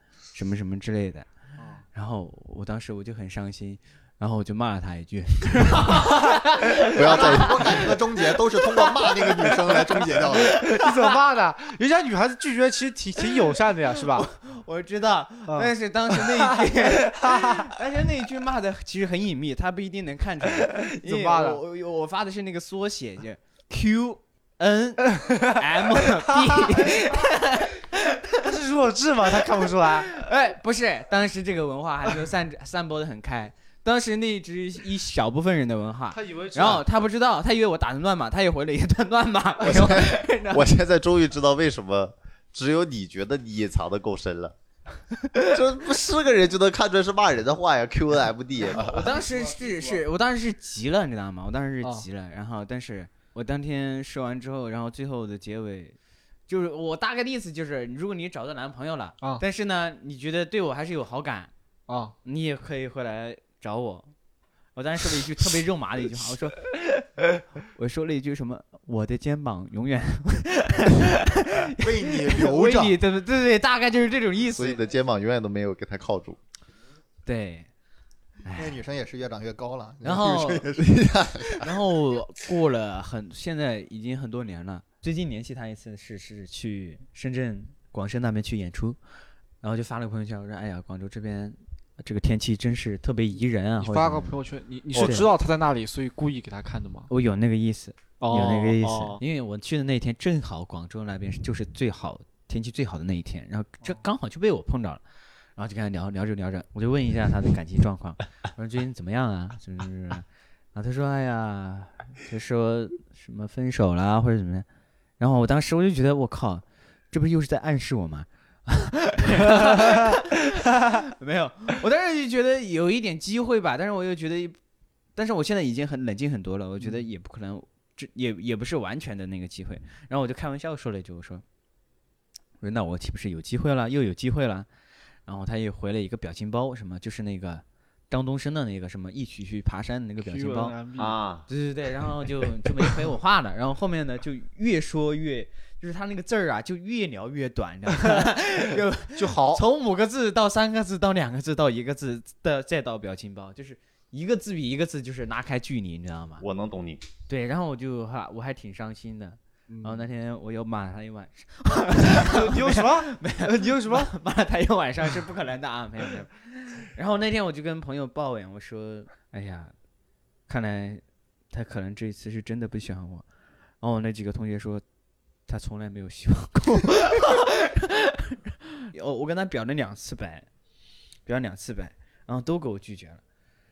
什么什么之类的。然后我当时我就很伤心，然后我就骂了他一句，不 要再，我感情的终结都是通过骂那个女生来终结掉的。你怎么骂的？人家女孩子拒绝其实挺挺友善的呀，是吧？ 我知道，嗯但是当时那一 句，但是那一句骂的其实很隐秘，他不一定能看 出来。因怎么为骂的我我我发的是那个缩写，就 Q N M D。 他是弱智吗？他看不出来。 哎，不是，当时这个文化还没有散散播的很开，当时那只一小部分人的文化。他以为然后他不知道，他以为我打的乱码，他也回了一段乱码。然后然后我现在终于知道为什么只有你觉得你隐藏的够深了， 这不是个人就能看出来是骂人的话呀，Q N M D 我当时是是，我当时是急了，你知道吗？我当时哦是急了，然后但是我当天说完之后，然后最后的结尾，就是我大概的意思就是，如果你找到男朋友了，啊但是呢，你觉得对我还是有好感，啊，你也可以回来找我。我当时说了一句特别肉麻的一句话，我说，我说了一句什么，我的肩膀永远为你留为着，你，对对对对，大概就是这种意所以你思。的肩膀永远都没有给他靠住。对，那个女生也是越长越高了。然后女生 也是然后过了很，现在已经很多年了。最近联系他一次是是去深圳、广深那边去演出，然后就发了个朋友圈，我说：“哎呀，广州这边这个天气真是特别宜人啊。”你或者发什个么的朋友圈，你你是是知道他在那里，所以故意给他看的吗？我有那个意思，哦，有那个意思，哦因为我去的那天正好广州那边是就是最好天气最好的那一天，然后哦这刚好就被我碰着了，然后就跟他聊聊着聊着，我就问一下他的感情状 况，我说最近怎么样啊？怎么怎么怎么？然后他说哎呀，就说什么分手啦或者怎么样，然后我当时我就觉得我靠，这不是又是在暗示我吗？ 没有，我当时就觉得有一点机会吧，但是我又觉得，但是我现在已经很冷静很多了，我觉得也不可能，这也也不是完全的那个机会。然后我就开玩笑说了一句，我说，我说那我岂不是有机会了，又有机会了？然后他又回了一个表情包，什么就是那个张东升的那个什么一起去爬山的那个表情包， QNMB 啊，对对对，然后就就没回我话了。然后后面呢，就越说越，就是他那个字儿啊，就越聊越短，你知道吗？就好，从五个字到三个字到两个字到一个字的再到表情包，就是一个字比一个字就是拉开距离，你知道吗？我能懂你。对，然后我就哈，我还挺伤心的。嗯然后那天我又骂了他一晚上， 你有什么？呃 你有什么？ 骂了他一晚上是不可能的啊，没有没有。然后那天我就跟朋友抱怨，我说：“哎呀，看来他可能这一次是真的不喜欢我。”然后我那几个同学说，他从来没有喜欢过 我。我我跟他表了两次白，表了两次白，然后都给我拒绝了。